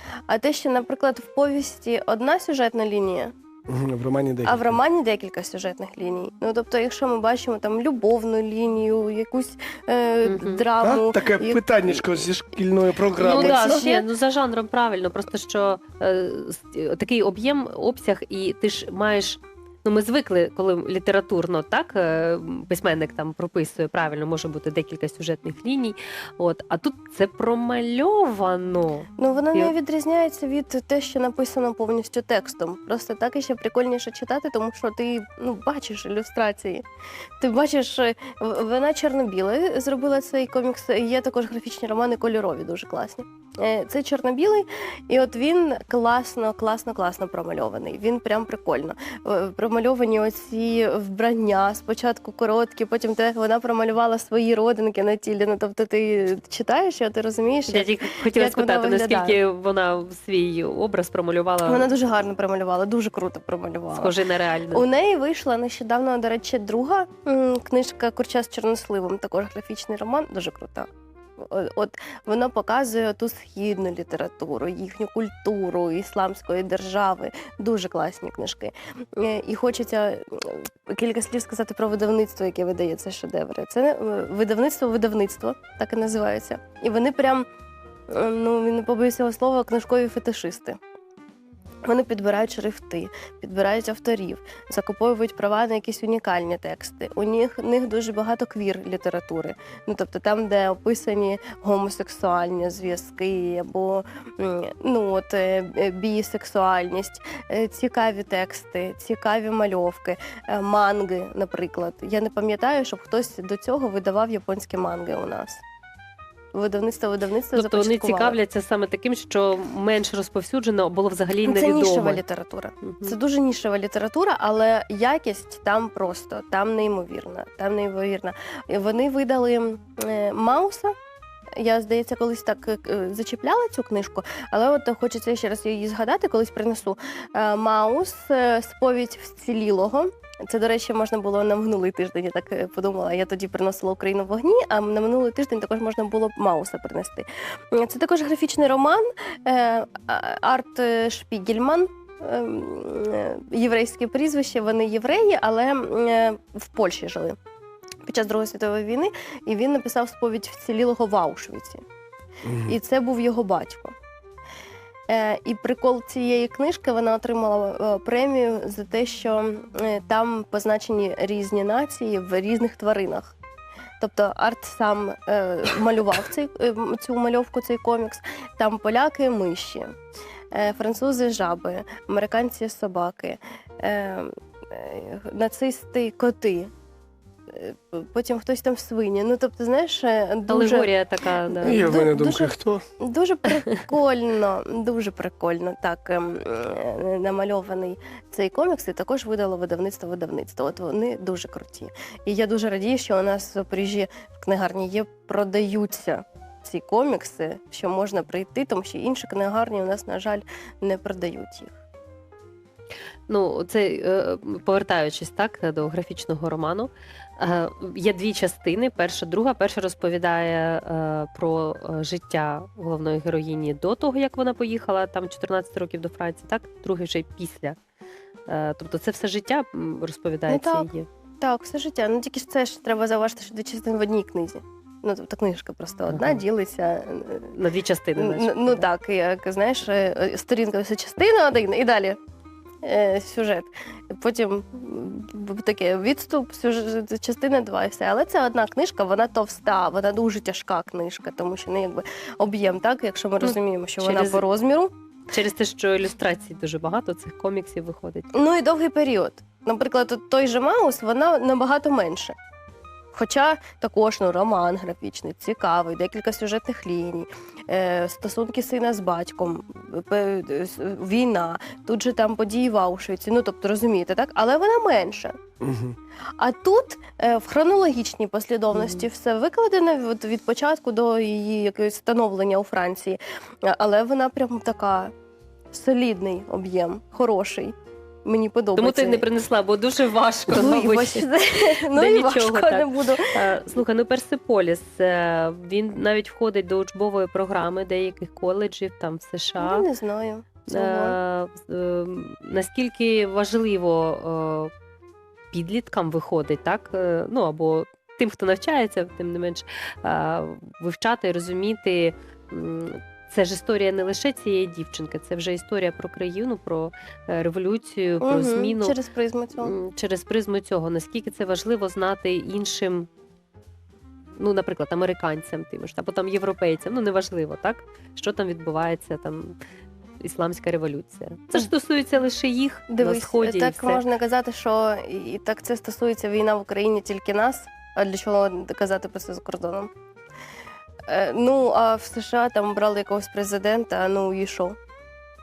А те, що, наприклад, в повісті одна сюжетна лінія, В романі декілька. А в романі декілька сюжетних ліній. Ну тобто, якщо ми бачимо там любовну лінію, якусь е, Мгм. драму, А, таке і- питаннячко зі шкільної програми. Ну да, ну, ще- ну за жанром правильно. Просто що е, такий об'єм, обсяг, і ти ж маєш. Ну, ми звикли, коли літературно так е, письменник там прописує правильно, може бути декілька сюжетних ліній. От, а тут це промальовано. ну воно І не відрізняється від те, що написано повністю текстом. Просто так і ще прикольніше читати, тому що ти ну бачиш ілюстрації. Ти бачиш, е, вона чорно-біла зробила цей комікс. Є також графічні романи кольорові, дуже класні. Е, Це чорно-білий, і от він класно, класно, класно промальований. Він прям прикольно. Промальовані оці вбрання, спочатку короткі, потім те вона промалювала свої родинки на тілі. Ну тобто ти читаєш, і ти розумієш, Я тільки хотіла спитати, наскільки вона свій образ промалювала вона дуже гарно промалювала, дуже круто промалювала. схожий на реальний. У неї вийшла нещодавно, до речі, друга книжка Курча з чорносливом, також графічний роман, дуже крута. От воно показує ту східну літературу, їхню культуру ісламської держави. Дуже класні книжки. Е, І хочеться кілька слів сказати про видавництво, яке видає це шедеври. Це е, видавництво видавництво, так і називається. І вони прям, е, ну не побоюся цього слова, книжкові фетишисти. Вони підбирають шрифти, підбирають авторів, закуповують права на якісь унікальні тексти. У них, них дуже багато квір літератури. Ну тобто там, де описані гомосексуальні зв'язки або ну от е, бісексуальність, е, цікаві тексти, цікаві мальовки, е, манги, наприклад. Я не пам'ятаю, щоб хтось до цього видавав японські манги у нас. Видавництво видавництво Тобто вони цікавляться саме таким, що менш розповсюджено було взагалі Ну, Це нішева література. Мгм. Це дуже нішева література, але якість там просто там неймовірна. Там неймовірна. Вони видали е, Мауса. Я, здається, колись так е, зачіпляла цю книжку, але от хочеться ще раз її згадати, колись принесу. Е, Маус, е, сповідь вцілілого. Це, до речі, можна було на минулий тиждень. Я так е, подумала. Я тоді приносила Україну в вогні, а на минулий тиждень також можна було Мауса принести. Це також графічний роман е, Арт Шпігельман. ем, е, Єврейське прізвище, вони євреї, але в Польщі жили під час Другої світової війни, і він написав сповідь вцілілого в Аушвіці. Мгм. І це був його батько. Е, і прикол цієї книжки вона отримала е, премію за те, що е, там позначені різні нації в різних тваринах. Тобто арт сам е, малював цей, цю мальовку, цей комікс. Там поляки миші, е, французи жаби, американці собаки, е, е, нацисти коти. Е, потім хтось там свині. Ну тобто, знаєш, е, дуже, Алегорія така, да. І в ду- мене дуже- хто? дуже прикольно, дуже прикольно так ем, е, намальований цей комікс, і також видало видавництво видавництво. От вони дуже круті. І я дуже радію, що у нас в Запоріжжі в книгарні є, продаються. Ці комікси, що можна прийти, тому що інші книгарні у нас, на жаль, не продають їх. Ну, це е, повертаючись так до графічного роману. е, Є дві частини. Перша, друга. Перша розповідає е, про життя головної героїні до того, як вона поїхала там 14 років до Франції, так? Другий вже після. Тобто це все життя розповідається Ну, так. її. Так, все життя. Ну тільки ж це ж треба зауважити, що дві частини в одній книзі. Ну, тобто книжка просто одна Ага. ділиться. На дві частини. Ну, наче. ну так, як знаєш, сторінка частина один, і далі е, сюжет. Потім таке відступ, сюжет, частина два і все. Але це одна книжка, вона товста, вона дуже тяжка книжка, тому що не якби об'єм, так, якщо ми Ну, розуміємо, що вона через- по розміру. Через те, що ілюстрацій дуже багато цих коміксів виходить. Ну і довгий період. Наприклад, от той же Маус, вона набагато менше. Хоча також ну, роман графічний, цікавий, декілька сюжетних ліній, е, стосунки сина з батьком, с- війна, тут же там події в Аушвіці, ну тобто розумієте, так? Але вона менша. Угу. А тут е, в хронологічній послідовності все викладено від, від початку до її якогось становлення у Франції. Але вона прям така солідний об'єм, хороший. Мені подобається. Тому ти не принесла, бо дуже важко. Ну, і мабуть. важко, ну, і нічого, важко так. не буду. Е, Слухай, ну Персиполіс, е, він навіть входить до учбової програми деяких коледжів там в США. не знаю. цього. Е, е, Наскільки важливо е, підліткам виходить, так? Е, Ну або тим, хто навчається, тим не менш, е, вивчати, розуміти. м, Це ж історія не лише цієї дівчинки, це вже історія про країну, про е, революцію, про Мгм, зміну Через призму цього. через призму цього, наскільки це важливо знати іншим, ну, наприклад, американцям тим ж, або там європейцям, ну неважливо, так? Що там відбувається, там ісламська революція. Це ж стосується лише їх на Дивись, сході. і так все. можна казати, що і і так це стосується війна в Україні тільки нас. А для чого казати про це за кордоном? Е, ну, а в США там брали якогось президента, ну і що?